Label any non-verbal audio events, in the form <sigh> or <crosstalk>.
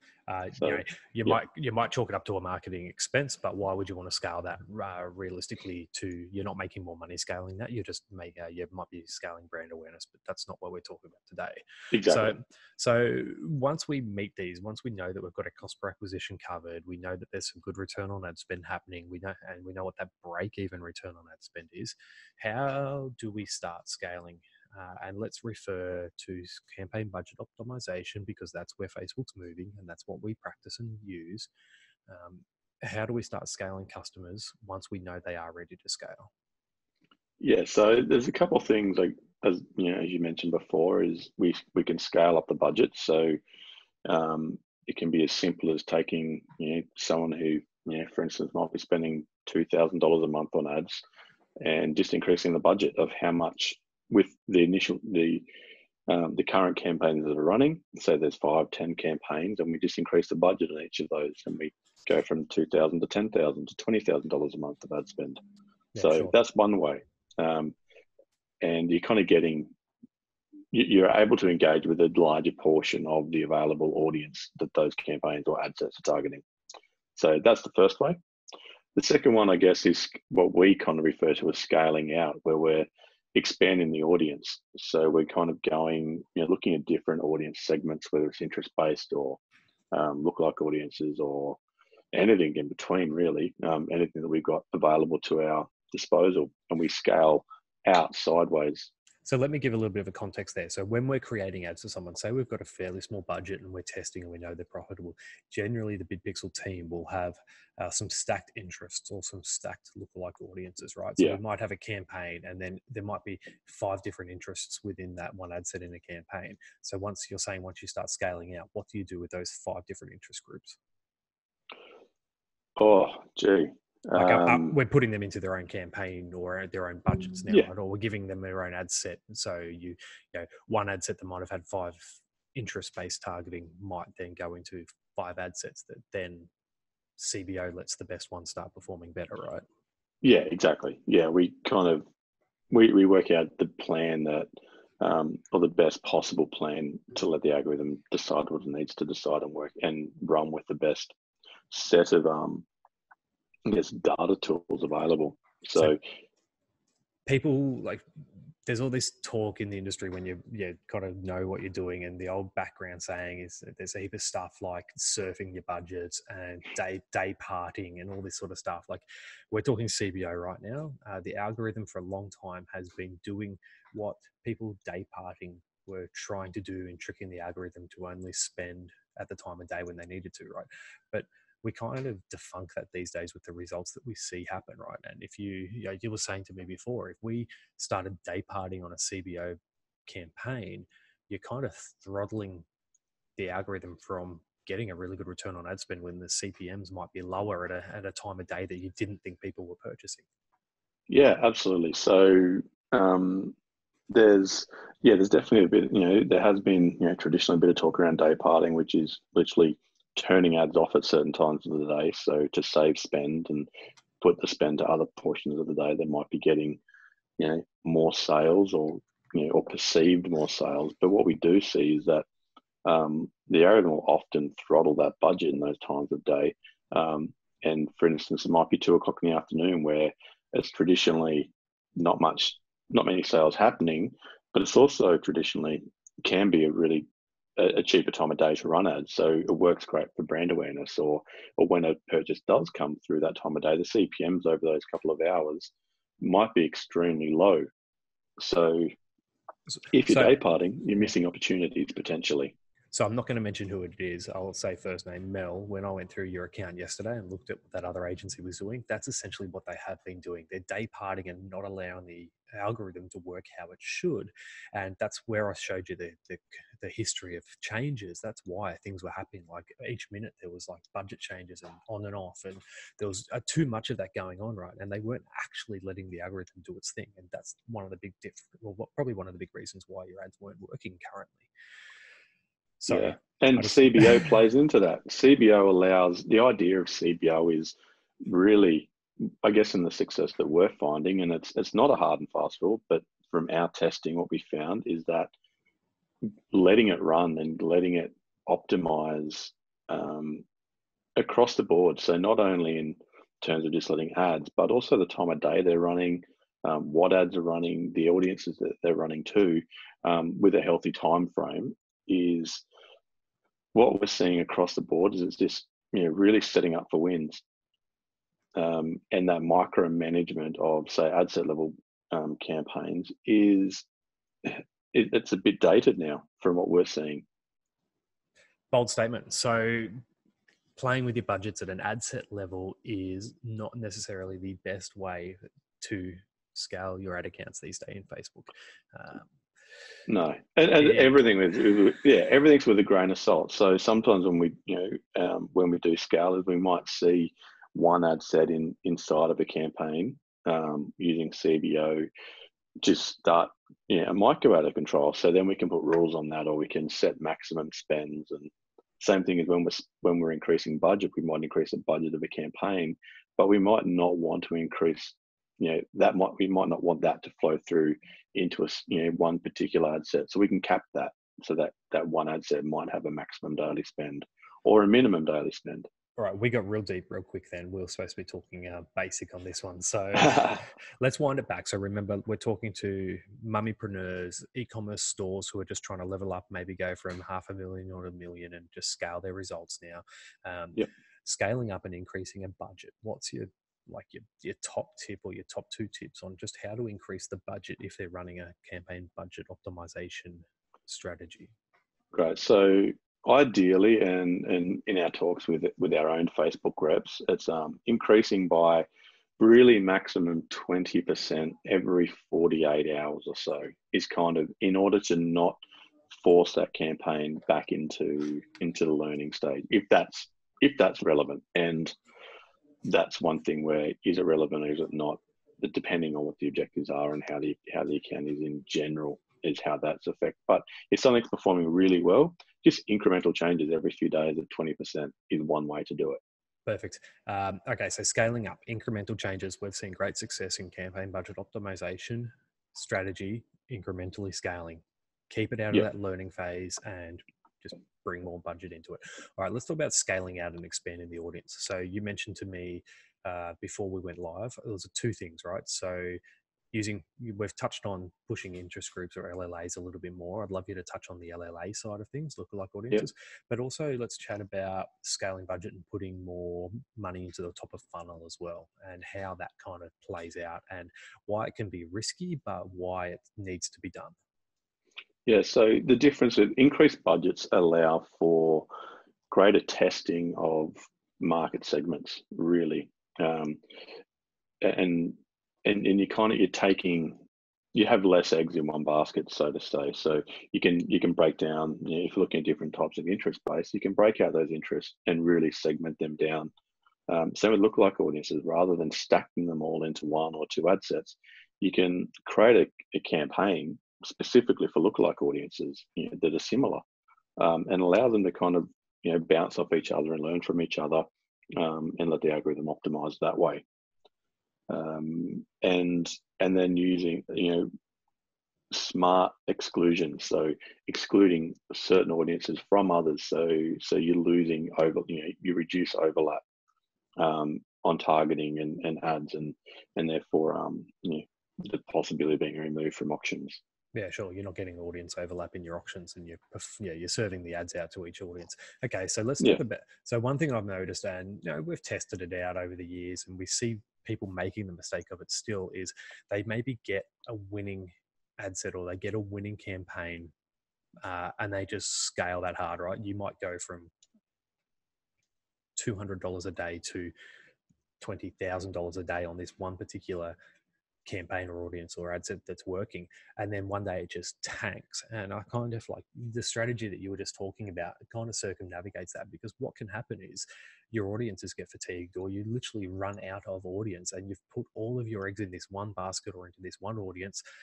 Uh, so, you know, you yeah. might you might chalk it up to a marketing expense, but why would you want to scale that uh, realistically? To you're not making more money scaling that. You're just make uh, you might be scaling brand awareness, but that's not what we're talking about today. Exactly. So so once we meet these, once we know that we've got a cost per acquisition covered, we know that there's some good return on ad spend happening. We know and we know what that break even return on ad spend is. How do we start scaling? Uh, and let's refer to campaign budget optimization because that's where Facebook's moving and that's what we practice and use. Um, how do we start scaling customers once we know they are ready to scale? Yeah, so there's a couple of things like as you know, as you mentioned before, is we we can scale up the budget. So um, it can be as simple as taking you know someone who you know, for instance, might be spending two thousand dollars a month on ads, and just increasing the budget of how much with the initial the um, the current campaigns that are running. So there's five, ten campaigns, and we just increase the budget on each of those, and we go from two thousand to ten thousand to twenty thousand dollars a month of ad spend. Yeah, so sure. that's one way, um, and you're kind of getting you're able to engage with a larger portion of the available audience that those campaigns or ad sets are targeting. So that's the first way. The second one, I guess, is what we kind of refer to as scaling out, where we're expanding the audience. So we're kind of going, you know, looking at different audience segments, whether it's interest based or um, lookalike audiences or anything in between, really, um, anything that we've got available to our disposal, and we scale out sideways so let me give a little bit of a context there. So when we're creating ads for someone, say we've got a fairly small budget and we're testing and we know they're profitable, generally the BidPixel team will have uh, some stacked interests or some stacked lookalike audiences, right? So yeah. we might have a campaign and then there might be five different interests within that one ad set in a campaign. So once you're saying once you start scaling out, what do you do with those five different interest groups? Oh, gee. Like uh, uh, um, we're putting them into their own campaign or their own budgets now, yeah. right? or we're giving them their own ad set. So you, you know, one ad set that might have had five interest-based targeting might then go into five ad sets that then CBO lets the best one start performing better, right? Yeah, exactly. Yeah, we kind of we we work out the plan that um, or the best possible plan to let the algorithm decide what it needs to decide and work and run with the best set of um, there's data tools available. So, so, people like there's all this talk in the industry when you you kind of know what you're doing, and the old background saying is there's a heap of stuff like surfing your budget and day day parting and all this sort of stuff. Like we're talking CBO right now. Uh, the algorithm for a long time has been doing what people day parting were trying to do in tricking the algorithm to only spend at the time of day when they needed to, right? But we kind of defunk that these days with the results that we see happen, right? And if you, you, know, you were saying to me before, if we started day parting on a CBO campaign, you're kind of throttling the algorithm from getting a really good return on ad spend when the CPMS might be lower at a, at a time of day that you didn't think people were purchasing. Yeah, absolutely. So um, there's yeah, there's definitely a bit. You know, there has been you know traditionally a bit of talk around day parting, which is literally turning ads off at certain times of the day. So to save spend and put the spend to other portions of the day that might be getting, you know, more sales or you know, or perceived more sales. But what we do see is that um, the algorithm will often throttle that budget in those times of day. Um, and for instance, it might be two o'clock in the afternoon where it's traditionally not much, not many sales happening, but it's also traditionally can be a really a, cheaper time of day to run ads. So it works great for brand awareness or or when a purchase does come through that time of day, the CPMs over those couple of hours might be extremely low. So if you're so, day parting, you're missing opportunities potentially. So I'm not going to mention who it is. I'll say first name Mel. When I went through your account yesterday and looked at what that other agency was doing, that's essentially what they have been doing. They're day parting and not allowing the algorithm to work how it should. And that's where I showed you the, the, the history of changes. That's why things were happening. Like each minute there was like budget changes and on and off, and there was uh, too much of that going on, right? And they weren't actually letting the algorithm do its thing. And that's one of the big diff- well, probably one of the big reasons why your ads weren't working currently. So yeah. and just... CBO plays into that. CBO allows the idea of CBO is really, I guess, in the success that we're finding, and it's it's not a hard and fast rule, but from our testing, what we found is that letting it run and letting it optimize um, across the board. So not only in terms of just letting ads, but also the time of day they're running, um, what ads are running, the audiences that they're running to, um, with a healthy time frame is what we're seeing across the board is it's just you know really setting up for wins um, and that micromanagement of say ad set level um, campaigns is <sighs> it, it's a bit dated now from what we're seeing bold statement so playing with your budgets at an ad set level is not necessarily the best way to scale your ad accounts these days in facebook um, no, and, and yeah. everything with yeah, everything's with a grain of salt. So sometimes when we you know um, when we do scalers, we might see one ad set in inside of a campaign um, using CBO just start yeah, it might go out of control. So then we can put rules on that, or we can set maximum spends. And same thing as when we're when we're increasing budget, we might increase the budget of a campaign, but we might not want to increase you know that might we might not want that to flow through into a you know one particular ad set so we can cap that so that that one ad set might have a maximum daily spend or a minimum daily spend All right, we got real deep real quick then. We were supposed to be talking uh, basic on this one. So <laughs> let's wind it back. So remember, we're talking to mummypreneurs, e-commerce stores who are just trying to level up, maybe go from half a million or a million and just scale their results now. Um, Yep. Scaling up and increasing a budget. What's your like your, your top tip or your top two tips on just how to increase the budget if they're running a campaign budget optimization strategy? Great. So ideally, and and in our talks with with our own Facebook reps, it's um, increasing by really maximum twenty percent every forty eight hours or so is kind of in order to not force that campaign back into into the learning stage if that's if that's relevant. And that's one thing where is it relevant or is it not? Depending on what the objectives are and how the how the account is in general is how that's affect but if something's performing really well just incremental changes every few days at 20% is one way to do it Perfect. Um, okay, so scaling up incremental changes. We've seen great success in campaign budget optimization strategy, incrementally scaling. Keep it out Yeah. of that learning phase and just bring more budget into it. All right, let's talk about scaling out and expanding the audience. So you mentioned to me uh, before we went live, it was two things, right? So using we've touched on pushing interest groups or LLAs a little bit more. I'd love you to touch on the LLA side of things, lookalike audiences, but also let's chat about scaling budget and putting more money into the top of funnel as well, and how that kind of plays out, and why it can be risky, but why it needs to be done. Yeah, so the difference with increased budgets allow for greater testing of market segments, really, um, and and and you kind of you're taking you have less eggs in one basket, so to say. So you can you can break down you know, if you're looking at different types of interest base, you can break out those interests and really segment them down. Um, same with lookalike audiences, rather than stacking them all into one or two ad sets, you can create a, a campaign specifically for lookalike audiences you know, that are similar um, and allow them to kind of you know bounce off each other and learn from each other um, and let the algorithm optimize that way um, and and then using you know smart exclusion so excluding certain audiences from others so so you're losing over you know you reduce overlap um, on targeting and, and ads and and therefore um, you know, the possibility of being removed from auctions Yeah, sure. You're not getting audience overlap in your auctions, and you're yeah you're serving the ads out to each audience. Okay, so let's talk Yeah. about. So one thing I've noticed, and you know we've tested it out over the years, and we see people making the mistake of it still is they maybe get a winning ad set or they get a winning campaign, uh, and they just scale that hard, right? You might go from two hundred dollars a day to twenty thousand dollars a day on this one particular campaign or audience or ad set that's working and then one day it just tanks and i kind of like the strategy that you were just talking about it kind of circumnavigates that because what can happen is your audiences get fatigued or you literally run out of audience and you've put all of your eggs in this one basket or into this one audience